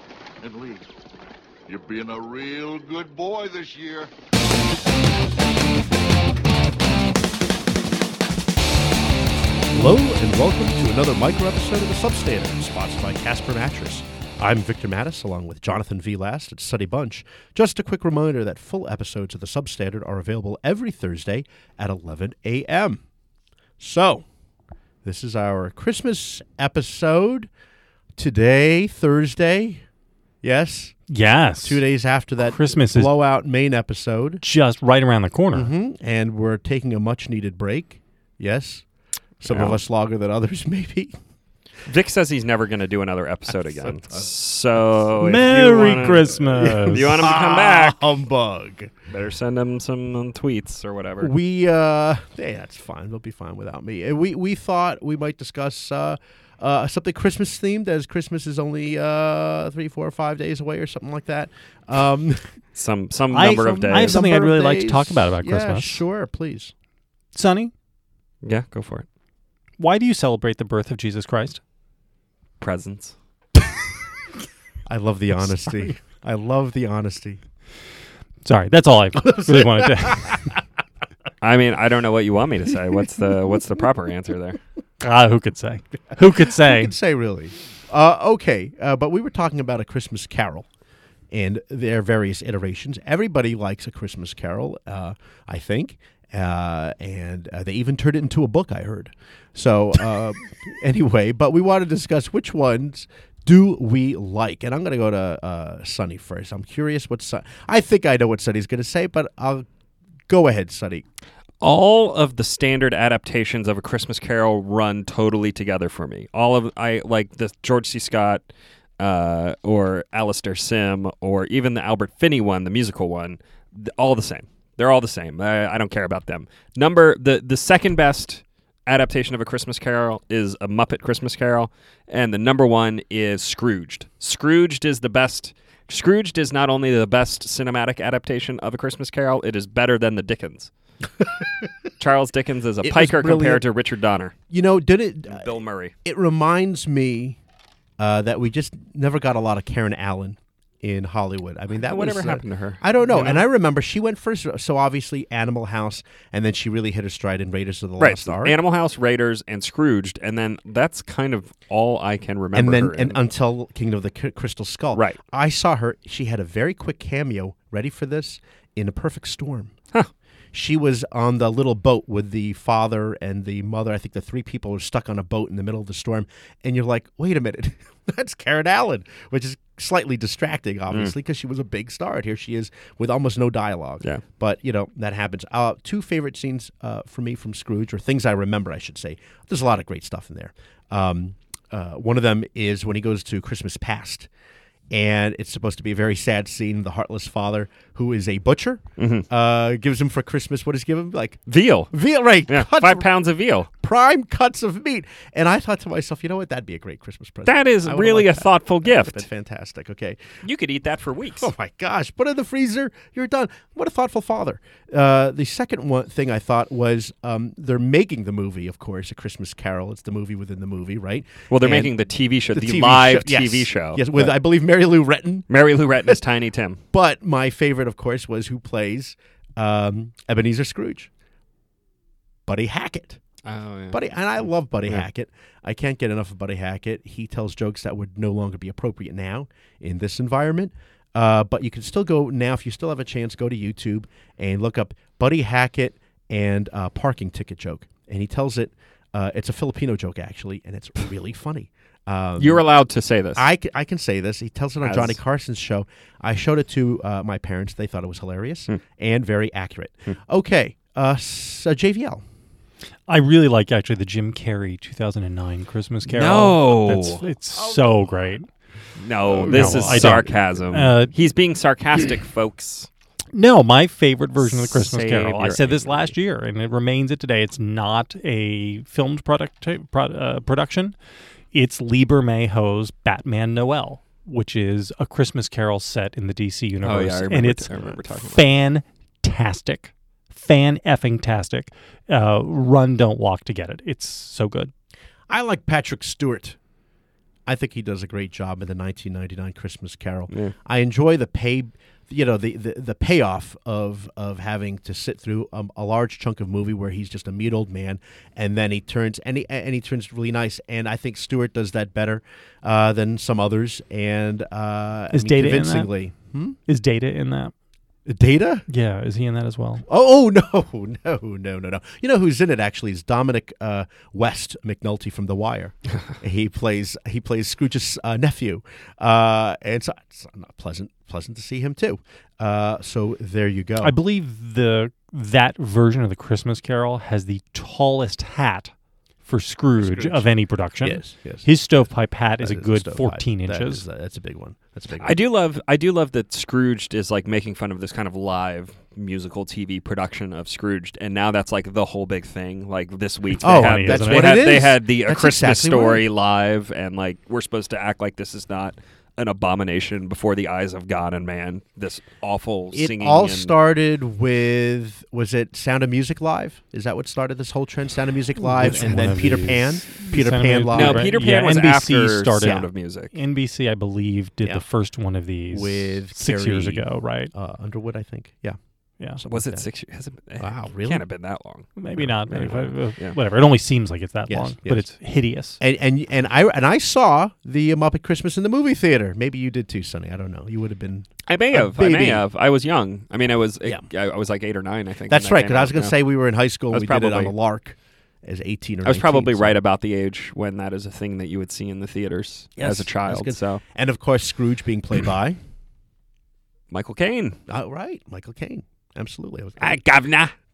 And Lee, you've been a real good boy this year. Hello and welcome to another micro episode of The Substandard, sponsored by Casper Mattress. I'm Victor Mattis, along with Jonathan V. Last at Study Bunch. Just a quick reminder that full episodes of The Substandard are available every Thursday at 11 a.m. So, this is our Christmas episode today, Thursday. Yes, Yes. two days after that Christmas is- blowout main episode. Just right around the corner. hmm And we're taking a much needed break. Yes, some of Yeah. us longer than others, maybe. Vic says he's never going to do another episode again. So Oh, if you Merry wanna- Christmas. If you want him to come back, Ah, Humbug. better send him some um, tweets or whatever. We uh yeah, that's fine. They'll be fine without me. And we we thought we might discuss uh uh, something Christmas themed, as Christmas is only uh, three, four, or five days away, or something like that. Um, Some some I- number of days. I have some- Something I'd number of really like to talk about about Yeah, Christmas. Sure, please. Sonny, yeah, go for it. why do you celebrate the birth of Jesus Christ? Presents. I love the honesty. I love the honesty. Sorry, that's all I really wanted to. I mean, I don't know what you want me to say. What's the what's the proper answer there? Ah, who could say? Who could I say? can say really. Uh, okay, uh, but we were talking about a Christmas Carol and their various iterations. Everybody likes a Christmas Carol, uh, I think, uh, and uh, they even turned it into a book. I heard. So uh, anyway, but we want to discuss which ones do we like, and I'm going to go to uh, Sonny first. I'm curious what Son- I think I know what Sonny's going to say, but I'll go ahead, Sonny. all of the standard adaptations of a Christmas Carol run totally together for me. All of I like the George C. Scott uh, or Alistair Sim or even the Albert Finney one, the musical one, th- all the same. They're all the same. I, I don't care about them. Number the the second best adaptation of a Christmas Carol is a Muppet Christmas Carol, and the number one is Scrooged. Scrooged is the best. Scrooged is not only the best cinematic adaptation of a Christmas Carol, it is better than the Dickens. Charles Dickens is a It was piker brilliant. compared to Richard Donner, You know, uh, did it? Bill Murray. it reminds me uh, that we just never got a lot of Karen Allen in Hollywood. I mean, that was, Whatever uh, happened to her? I don't know. And I remember she went first, so obviously Animal House, and then she really hit her stride in Raiders of the Right, Lost Ark, Animal House, Raiders, and Scrooged, and then that's kind of all I can remember. and then her in. and until Kingdom of the C- Crystal Skull. Right. I saw her. She had a very quick cameo. Ready for this? In A Perfect Storm. Huh. She was on the little boat with the father and the mother. I think the three people were stuck on a boat in the middle of the storm. And you're like, wait a minute, that's Karen Allen, which is slightly Mm. distracting, obviously, because she was a big star. And here she is with almost no dialogue. Yeah. But, you know, that happens. Uh, two favorite scenes uh, for me from Scrooge, or things I remember, I should say. There's a lot of great stuff in there. Um, uh, one of them is when he goes to Christmas Past and it's supposed to be a very sad scene. The heartless father, who is a butcher, Mm-hmm. uh, gives him for Christmas what is given like veal, veal, right? yeah, cuts, five pounds of veal. prime cuts of meat. And I thought to myself, you know what? That'd be a great Christmas present. That is I would've really a liked that. thoughtful That's gift. fantastic. Okay. You could eat that for weeks. Oh my gosh! Put it in the freezer. You're done. What a thoughtful father. Uh, the second one thing I thought was um, they're making the movie, of course, A Christmas Carol. It's the movie within the movie, right? Well, they're And making the TV show, the, TV live show- yes. TV show. Yes, with But I believe Mary Lou Retton. Mary Lou Retton is Tiny Tim. But my favorite, of course, was who plays um, Ebenezer Scrooge, Buddy Hackett. Oh, yeah. Buddy, and I love Buddy Yeah. Hackett. I can't get enough of Buddy Hackett. He tells jokes that would no longer be appropriate now in this environment. Uh, but you can still go now if you still have a chance. Go to YouTube and look up Buddy Hackett and uh, parking ticket joke, and he tells it. Uh, it's a Filipino joke actually, and it's really funny. Um, You're allowed to say this. I can, I can say this. He tells it on As- Johnny Carson's show. I showed it to uh, my parents. They thought it was hilarious Hmm. and very accurate. Okay, uh, so JVL. I really like actually the Jim Carrey 2009 Christmas No. Carol. That's, it's Oh. so great. Oh, no, this no, is I don't. sarcasm. Uh, He's being sarcastic, folks. No, my favorite version of the Christmas Save Carol. I your said this anger. last year, and it remains it today. It's not a filmed product pro, uh, production. It's Lieber Mayhew's Batman Noel, which is a Christmas Carol set in the DC Oh universe, yeah, I remember. and it's I remember talking about. fantastic, fan effing tastic. Uh, run, don't walk to get it. It's so good. I like Patrick Stewart. I think he does a great job in the 1999 Christmas Carol. Yeah. I enjoy the pay, you know, the, the, the payoff of of having to sit through um, a large chunk of movie where he's just a mean old man, and then he turns and he and he turns really nice. And I think Stewart does that better uh, than some others. And uh, I Is mean, Data in that? convincingly. Hmm? Is Data in that? Data? Yeah, is he in that as well? Oh, oh no, no, no, no, no. You know who's in it actually is Dominic uh, West McNulty from The Wire. he plays he plays Scrooge's uh, nephew, uh, and so it's not pleasant pleasant to see him too. Uh, so there you go. I believe the that version of the Christmas Carol has the tallest hat for Scrooge, Scrooge. of any production. yes, yes. His stovepipe hat is That a is good stovepipe. 14 Uh, That inches. is- uh, that's a big one. That's a big. One. I do love I do love that Scrooged is like making fun of this kind of live musical TV production of Scrooged, and now that's like the whole big thing. Like this week, they Oh, had, that's they what had, it They is. had the A That's Christmas exactly right. Story live, and like we're supposed to act like this is not an abomination before the eyes of God and man. This awful It singing. all and- started with was it Sound of Music Live? Is that what started this whole trend? Sound of Music Live, It's and one then of Peter these. Pan, Peter Sound Pan of Music- Live. No, Right. Peter Pan Yeah, was NBC after started- Sound Yeah. of Music. NBC, I believe, did Yeah. the first one of these With six years Carrie- ago, right? Uh, Underwood, I think. Yeah. Yeah, So was it six? years? Has it, Wow, it really? Can't have been that long. maybe not. maybe Maybe not. five- uh, Yeah. Whatever. It only seems like it's that Yes, long, but yes. it's hideous. And and and I and I saw the Muppet Christmas in the movie theater. Maybe you did too, Sonny. I don't know. You would have been. I may A have. I may baby. have. I was young. I mean, I was. Uh, Yeah. I, I was like eight or nine. I think. when That's that right. came Because I was out, going to yeah. say we were in high school. I and We was did it on probably- a lark as eighteen or. I was 19, probably so- right about the age when that is a thing that you would see in the theaters Yes, as a that's child. good. So And of course, Scrooge being played by. Michael Caine. All right, Michael Caine. Absolutely. I was. Hi, governor.